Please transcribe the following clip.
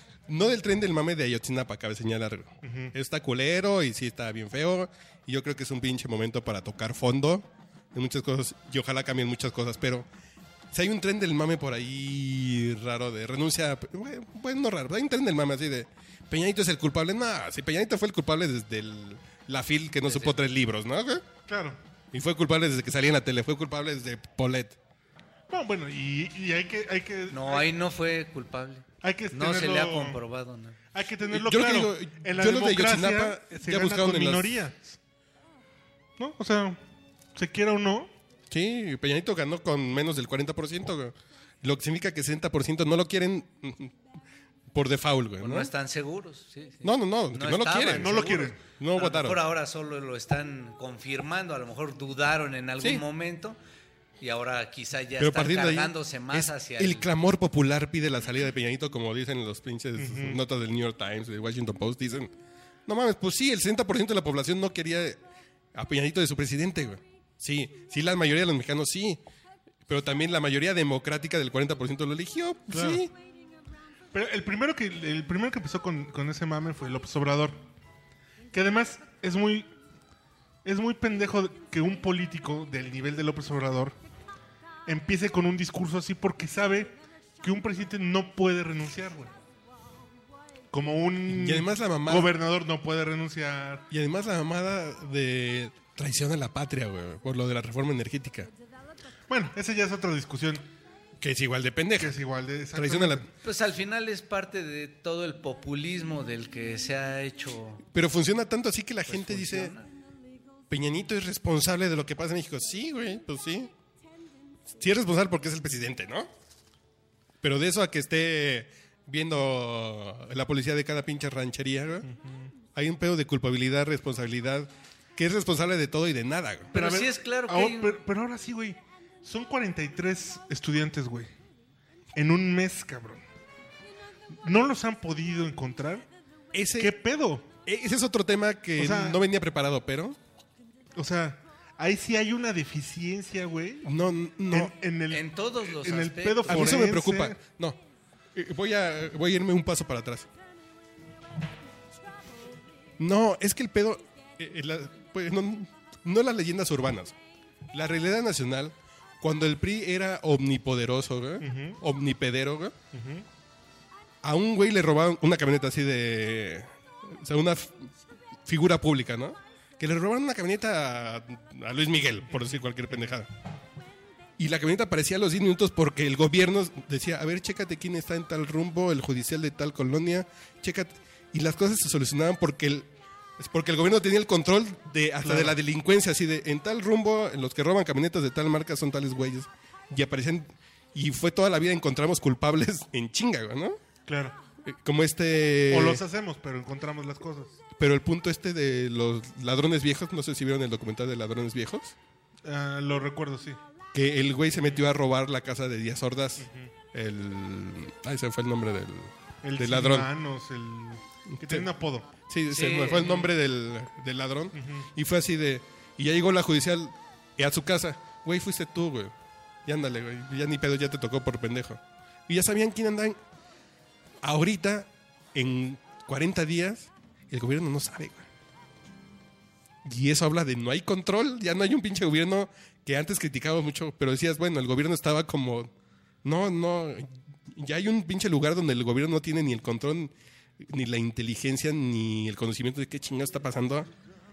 No del tren del mame de Ayotzinapa, cabe señalar. güey. Está culero y sí está bien feo. Y yo creo que es un pinche momento para tocar fondo en muchas cosas. Y ojalá cambien muchas cosas, pero... Si hay un tren del mame por ahí raro de renuncia, bueno, bueno, no raro, pero hay un tren del mame así de Peñanito es el culpable. No, si Peñanito fue el culpable desde el- la fil que no supo tres libros, ¿no? güey? Claro. Y fue culpable desde que salía en la tele, fue culpable desde Polet. No, bueno, y, y hay que... Hay que No, ahí no fue culpable. Hay que no se le ha tenerlo- comprobado nada. Hay que tenerlo Yo lo que claro. digo, en la yo lo de democracia Ayotzinapa se ya gana buscaron con en las- minorías. ¿No? O sea, se quiera o no, Sí, Peñanito ganó con menos del 40%, güey. Lo que significa que 60% no lo quieren mm, por default, güey. O ¿no? no, están seguros. sí, sí. No, no, no, que no lo estaban quieren. No lo seguros. quieren. No a votaron. Lo mejor ahora solo lo están confirmando, a lo mejor dudaron en algún Sí. momento y ahora quizá ya Pero están partiendo de ahí, cargándose más es hacia el clamor popular pide la salida de Peñanito, como dicen los pinches notas del New York Times, del Washington Post, dicen, no mames, pues sí, el 60% de la población no quería a Peñanito de su presidente, güey. Sí, sí, la mayoría de los mexicanos sí, pero también la mayoría democrática del 40% lo eligió, pues, Claro. sí. Pero el primero que, el primero que empezó con, con ese mame fue López Obrador. Que además es muy. Es muy pendejo que un político del nivel de López Obrador empiece con un discurso así porque sabe que un presidente no puede renunciar, güey. Como un Y además la mamá- gobernador no puede renunciar. Y además la mamada de traición a la patria, güey, por lo de la reforma energética, Bueno, esa ya es otra discusión que es igual de que pendeja. es igual de. Traición a la... Pues al final es parte de todo el populismo del que se ha hecho. Pero funciona tanto así que Pues la gente dice... funciona. Peñanito es responsable de lo que pasa en México. Sí, güey, pues sí. sí es responsable porque es el presidente, ¿no? Pero de eso a que esté viendo la policía de cada pinche ranchería, güey, hay un pedo de culpabilidad, responsabilidad, que es responsable de todo y de nada, güey. Pero a ver, sí es claro que ahora- hay un- pero, pero ahora sí, güey. Son 43 estudiantes, güey. En un mes, cabrón. No los han podido encontrar. Ese, ¿Qué pedo? ese es otro tema que O sea- no venía preparado, pero O sea, ahí sí hay una deficiencia, güey. no, no. En, en el, en todos los en el aspectos. pedo A mí eso me forense. preocupa. No. Eh, Voy a, voy a irme un paso para atrás. No, es que el pedo. eh, eh, la- pues, no, no las leyendas urbanas. La realidad nacional, cuando el PRI era omnipoderoso, güey, omnipedero, ¿eh? güey, a un güey le robaron una camioneta así de. O sea, una f- figura pública, ¿no? Que le robaron una camioneta a, a Luis Miguel, por decir cualquier pendejada. Y la camioneta aparecía a los 10 minutos porque el gobierno decía, a ver, chécate quién está en tal rumbo, el judicial de tal colonia, chécate. Y las cosas se solucionaban porque el, es porque el gobierno tenía el control de hasta de la delincuencia, así de en tal rumbo, los que roban camionetas de tal marca son tales güeyes. Y aparecían, y fue toda la vida encontramos culpables en chinga, güey, ¿no? Claro. Eh, Como este... O los hacemos, pero encontramos las cosas. Pero el punto este de los ladrones viejos, no sé si vieron el documental de ladrones viejos, Ah, lo recuerdo, sí. que el güey se metió a robar la casa de Díaz Ordaz. El. Ay, se me fue el nombre del. El ah. del ladrón. Silvanos, el... Que tiene un apodo. Sí, se Sí, me fue el el- nombre del, del ladrón. Y fue así de. Y ya llegó la judicial y a su casa. Güey, fuiste tú, güey. Y ándale, güey. Ya ni pedo, ya te tocó por pendejo. Y ya sabían quién andaban. Ahorita, en 40 días, el gobierno no sabe, güey. Y eso habla de no hay control, ya no hay un pinche gobierno que antes criticaba mucho, pero decías, bueno, el gobierno estaba como, no, no, ya hay un pinche lugar donde el gobierno no tiene ni el control, ni la inteligencia, ni el conocimiento de qué chingado está pasando